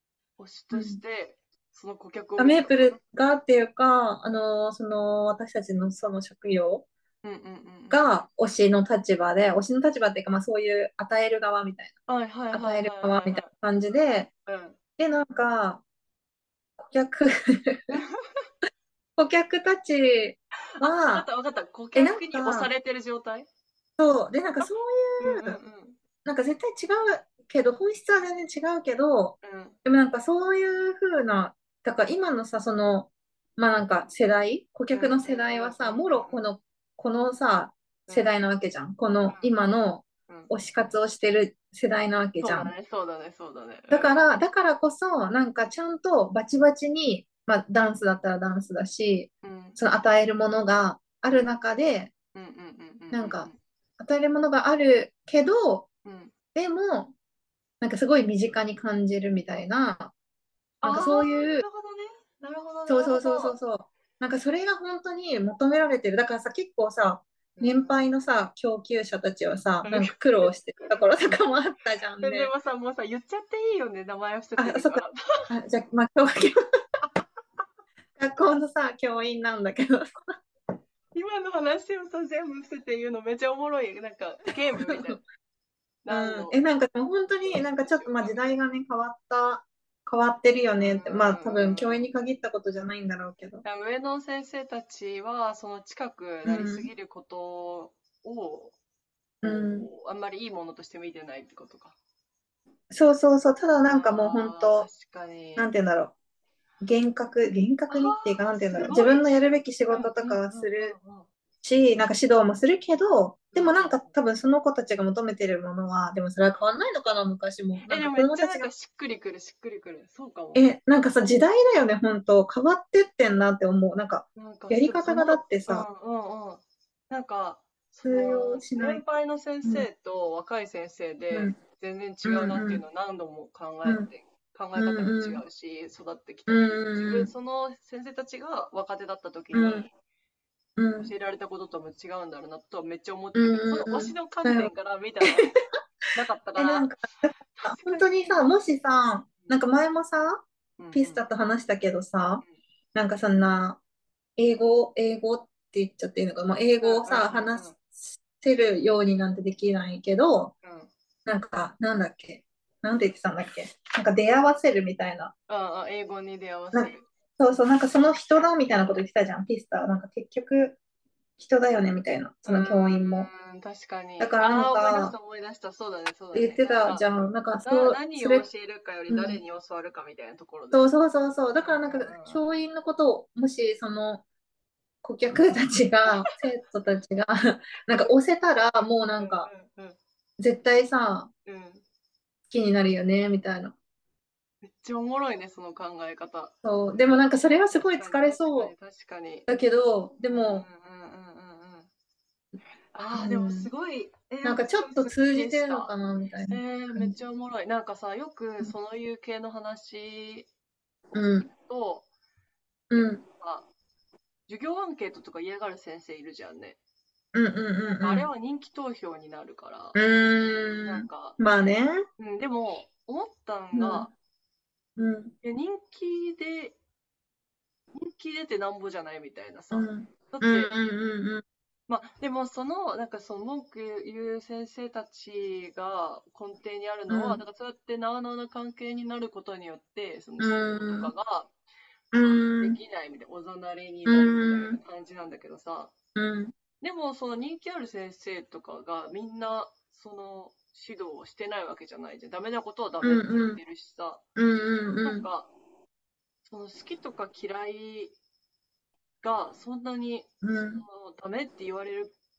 推しとして、その顧客を。あメープルがっていうか、あのーその、私たちのその職業うんうんうんうん。、が推しの立場で、推しの立場っていうか、まあそういう与える側みたいはいはいな、はい与える側みたいな感じで、な。うんで、なんか、顧 客顧客たちわかっは、たわかった。顧えなん客かに押されてる状態そう、で、なんかそういう、うんうんうんなんか絶対違うけど、本質は全然違うけど、うんでもなんかそういう風な、だから今のさ、その、まあなんか世代、顧客の世代はさ、うんうんうんもろこの、このさ、世代なわけじゃん。この今のうん推し活をしてる世代なわけそうじゃだん。ね、そうだね、そうだね。だから、だからこそ、なんかちゃんとバチバチに、まあダンスだったらダンスだし、うん、うんその与えるものがある中で、うんうんうん、なんか、与えるものがあるけど、うん、でも、なんかすごい身近に感じるみたいな、なんかそういうあーなるほどね、なるほど、そうそうそうなるほそどうそう。なんかそれが本当に求められてる。だからさ、結構さ、年配のさ、供給者たちはさ、うんなんか苦労してるところとかもあったじゃんででね。もさ、もうさ、言っちゃっていいよね、名前を伏せてあるそっから。あじゃあ、まあ、今日 は学校のさ、教員なんだけど、今の話をさ、全部伏せて言うのめちゃおもろい。なんか、ゲームみ たいな。うん、え、なんかでも本当になんかちょっとまあ時代がね、変わった、変わってるよねって、まあ多分教員に限ったことじゃないんだろうけど。なんか上の先生たちは、その近くなりすぎることを、うん。こうあんまりいいものとして見てないってことか。そうそうそう、ただなんかもう本あ当、ー確かに。なんて言うんだろう。厳格、厳格にっていうか、あーなんて言うんだろう。す自ごい分のやるべき仕事とかはするうんうんうんうんし、なんか指導もするけど、でもなんか多分その子たちが求めてるものは、でもそれは変わんないのかな、昔も。え、なでもんかめっ子供ちゃたなちんがか。しっくりくる、しっくりくる。そうかも。え、なんかさ、時代だよね、本当変わってってんなって思う。なんか、なんかやり方がだってさ、うんうんうん。なんか、そ通用のしない年配の先生と若い先生うでん全然違うなっていうのを何度も考えて、考え方も違うし、育ってきたし、うんうんうん自分、その先生たちが若手だった時うんにうん。教えられたこととも違うんだろうなとはめっちゃ思ってるけうんど、うんうそのん推しの観点から見た ら、なかったかえ、らな。んか、本当にさ、もしさ、なんか前もさ、うんうんピスタと話したけどさうん、なんかそんな、英語、英語って言っちゃっていいのかな、まあ、英語をさ、うんうんうんうん話せるようになんてできないけど、うんうんなんか、なんだっけ、なんて言ってたんだっけ、なんか出会わせるみたいな。ああ、英語に出会わせる。そうそう、なんかその人だみたいなこと言ってたじゃん、ピスタは。なんか結局、人だよねみたいな、その教員も。うん。確かに。だからなんかあー思い出した、思い出した。そうだね、そうだね。言ってたじゃゃん、なんかなそう、何そをれ教えるかようりん誰に教わるかみたいなところで。そううそうそうそう。だからなんかうん教員のことをもしその顧客た ちが生徒たちがなんか押せたらもうなんかうんうん絶対さうん。うん好きになるよねみたいな。めっちゃおもろいね、その考え方。そう。でもなんかそれはすごい疲れ確かそうに。確かに。だけどでうんうんもうんうんうん。ああ、でもすごい。えーなんかちょっと通じてるのかなみたいえな。ー、めっちゃおもろい。なんかさ、よくそういう系の話うんと、うんあ授業アンケートとか嫌がる先生いるじゃんね。うんうんうんあれうん。は人気投票になるから、うーなんん。か、まあね。うん、でも、思ったんが、うんいや人気で、人気出てなんぼじゃないみたいなさ。うだんって、うんうんうんまあ、でもその、なんかその文句言う先生たちが根底にあるのは、うんなんかそうやってなあなあな関係になることによって、そのうん生徒とかがうんできないみたいな、おざなりになるみたいな感じなんだけどさ、うんでも、その人気ある先生とかがみんな、その指導をしてないわけじゃないじゃん。ダメなことはダメって言ってるしさ、うんうんうなんんか、その好きとか嫌いがそんなに、うそんのダメって言われる